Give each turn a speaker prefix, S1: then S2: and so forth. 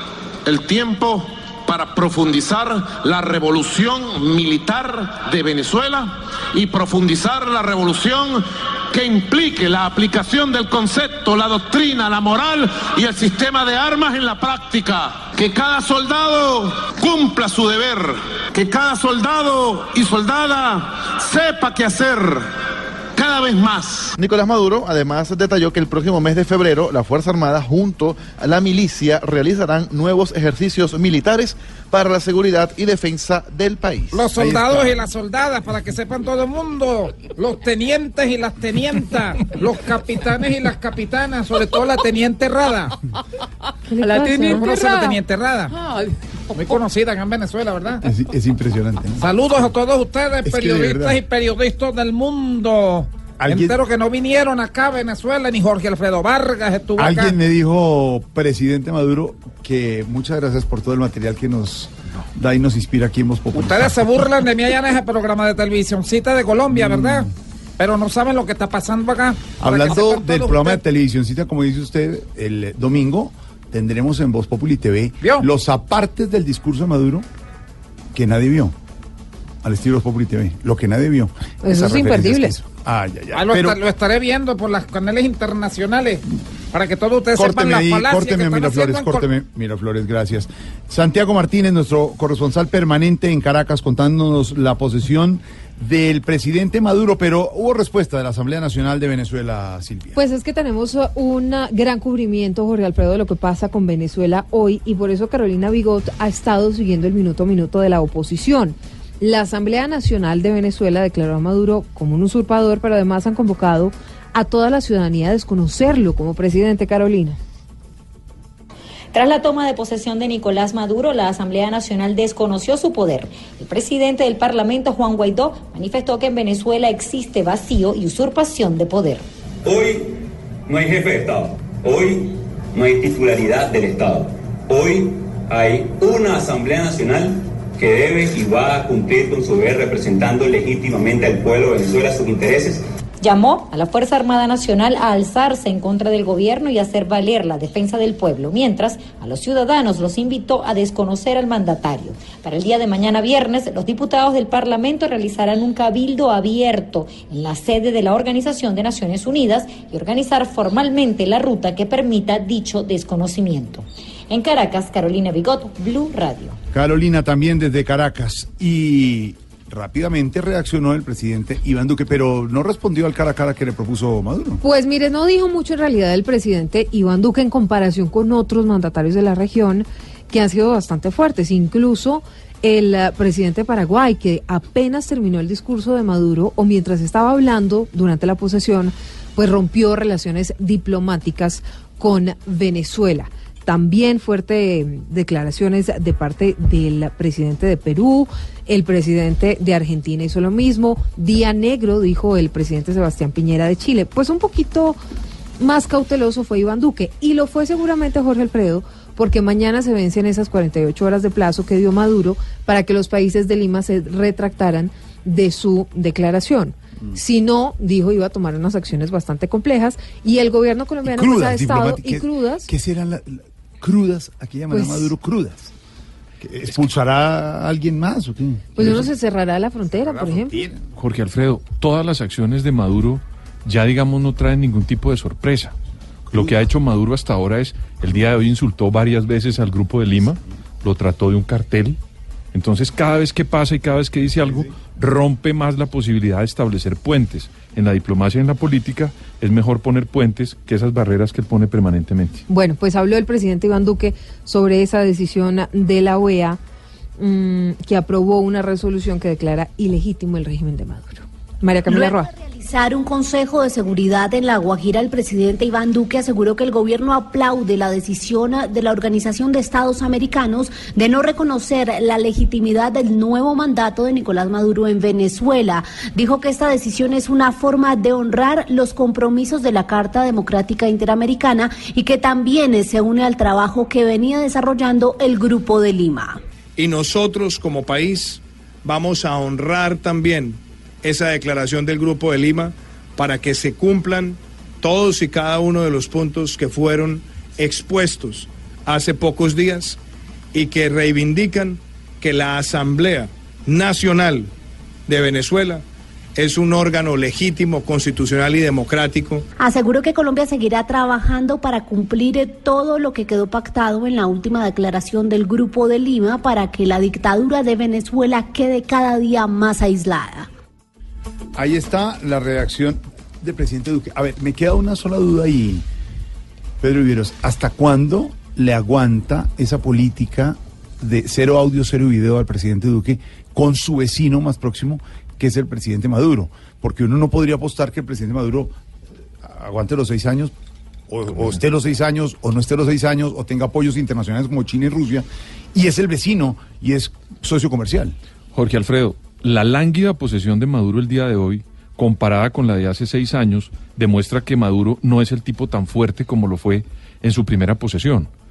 S1: el tiempo para profundizar la revolución militar de Venezuela y profundizar la revolución que implique la aplicación del concepto, la doctrina, la moral y el sistema de armas en la práctica. Que cada soldado cumpla su deber, que cada soldado y soldada sepa qué hacer cada vez más.
S2: Nicolás Maduro además detalló que el próximo mes de febrero la Fuerza Armada junto a la milicia realizarán nuevos ejercicios militares para la seguridad y defensa del país.
S3: Los soldados y las soldadas, para que sepan todo el mundo. Los tenientes y las tenientas. Los capitanes y las capitanas, sobre todo la teniente Errada.
S4: le
S3: la teniente
S4: ¿Conoce
S3: Errada.
S4: la
S3: teniente Errada. Muy conocida acá en Venezuela, ¿verdad?
S5: Es, es impresionante. ¿no?
S3: Saludos a todos ustedes,
S5: Es
S3: periodistas y periodistas del mundo.
S5: Alguien-
S3: Entero que no vinieron acá a Venezuela, ni Jorge Alfredo Vargas estuvo acá.
S5: Alguien me dijo, presidente Maduro, que muchas gracias por todo el material que nos da y nos inspira aquí en Voz Popular.
S3: Ustedes se burlan de mí allá en ese programa de televisioncita de Colombia, ¿verdad? Pero no saben lo que está pasando acá.
S5: Hablando del programa de
S3: ustedes.
S5: televisioncita, como dice usted, el domingo tendremos en Voz Populi TV
S3: ¿Vio?
S5: los apartes del discurso de Maduro que nadie vio. Al estilo Voz Populi TV, lo que nadie vio.
S4: Eso es imperdible.
S5: que hizo. Ay, ay, ay.
S3: Ah, lo,
S5: Pero
S3: esta- lo estaré viendo por los canales internacionales para que todos ustedes sepan
S5: córteme
S3: la
S5: ahí,
S3: falacia que
S5: córteme Miraflores, córteme Miraflores, gracias. Santiago Martínez, nuestro corresponsal permanente en Caracas, contándonos la posesión del presidente Maduro, pero hubo respuesta de la Asamblea Nacional de Venezuela, Silvia.
S4: Pues es que tenemos uh, un gran cubrimiento, Jorge Alfredo, de lo que pasa con Venezuela hoy y por eso Carolina Bigot ha estado siguiendo el minuto a minuto de la oposición. La Asamblea Nacional de Venezuela declaró a Maduro como un usurpador, pero además han convocado a toda la ciudadanía a desconocerlo como presidente Carolina.
S6: Tras la toma de posesión de Nicolás Maduro, la Asamblea Nacional desconoció su poder. El presidente del Parlamento, Juan Guaidó, manifestó que en Venezuela existe vacío y usurpación de poder.
S7: Hoy no hay jefe de Estado. Hoy no hay titularidad del Estado. Hoy hay una Asamblea Nacional que debe y va a cumplir con su deber representando legítimamente al pueblo de Venezuela sus intereses
S6: Llamó a la Fuerza Armada Nacional a alzarse en contra del gobierno y hacer valer la defensa del pueblo, mientras a los ciudadanos los invitó a desconocer al mandatario. Para el día de mañana viernes, los diputados del Parlamento realizarán un cabildo abierto en la sede de la Organización de Naciones Unidas y organizar formalmente la ruta que permita dicho desconocimiento. En Caracas, Carolina Bigot, Blue Radio.
S5: Carolina también desde Caracas. Y rápidamente reaccionó el presidente Iván Duque, pero no respondió al cara a cara que le propuso Maduro.
S4: Pues mire, no dijo mucho en realidad el presidente Iván Duque en comparación con otros mandatarios de la región que han sido bastante fuertes. Incluso el eh, presidente de Paraguay, que apenas terminó el discurso de Maduro o mientras estaba hablando durante la posesión, pues rompió relaciones diplomáticas con Venezuela. También fuertes declaraciones de parte del presidente de Perú, el presidente de Argentina hizo lo mismo, Día Negro, dijo el presidente Sebastián Piñera de Chile. Pues un poquito más cauteloso fue Iván Duque y lo fue seguramente Jorge Alfredo porque mañana se vencen esas 48 horas de plazo que dio Maduro para que los países de Lima se retractaran de su declaración. Si no, dijo, iba a tomar unas acciones bastante complejas y el gobierno colombiano pues, ha estado y
S5: ¿qué-
S4: crudas.
S5: ¿Qué serán las crudas? Aquí llaman
S4: Pues-
S5: a Maduro crudas. ¿Que ¿Expulsará a alguien más o qué?
S4: Pues uno se cerrará la frontera, por ejemplo.
S8: Jorge Alfredo, todas las acciones de Maduro ya digamos no traen ningún tipo de sorpresa. Lo que ha hecho Maduro hasta ahora es, el día de hoy insultó varias veces al grupo de Lima, lo trató de un cartel. Entonces cada vez que pasa y cada vez que dice algo, rompe más la posibilidad de establecer puentes. En la diplomacia y en la política es mejor poner puentes que esas barreras que él pone permanentemente.
S4: Bueno, pues habló el presidente Iván Duque sobre esa decisión de la OEA mm, que aprobó una resolución que declara ilegítimo el régimen de Maduro. María Camila Roa.
S9: un consejo de seguridad en La Guajira, el presidente Iván Duque aseguró que el gobierno aplaude la decisión de la Organización de Estados Americanos de no reconocer la legitimidad del nuevo mandato de Nicolás Maduro en Venezuela. Dijo que esta decisión es una forma de honrar los compromisos de la Carta Democrática Interamericana y que también se une al trabajo que venía desarrollando el Grupo de Lima.
S10: y nosotros como país vamos a honrar también esa declaración del Grupo de Lima para que se cumplan todos y cada uno de los puntos que fueron expuestos hace pocos días y que reivindican que la Asamblea Nacional de Venezuela es un órgano legítimo, constitucional y democrático
S9: Aseguró que Colombia seguirá trabajando para cumplir todo lo que quedó pactado en la última declaración del Grupo de Lima para que la dictadura de Venezuela quede cada día más aislada.
S5: Ahí está la reacción del presidente Duque. A ver, me queda una sola duda ahí, Pedro Viveros. ¿Hasta cuándo le aguanta esa política de cero audio, cero video al presidente Duque con su vecino más próximo, que es el presidente Maduro? Porque uno no podría apostar que el presidente Maduro eh, aguante los seis años, o, o esté los seis años, o no esté los seis años, o tenga apoyos internacionales como China y Rusia, y es el vecino y es socio comercial.
S8: Jorge Alfredo, la lánguida posesión de Maduro el día de hoy, comparada con la de hace seis años, demuestra que Maduro no es el tipo tan fuerte como lo fue en su primera posesión.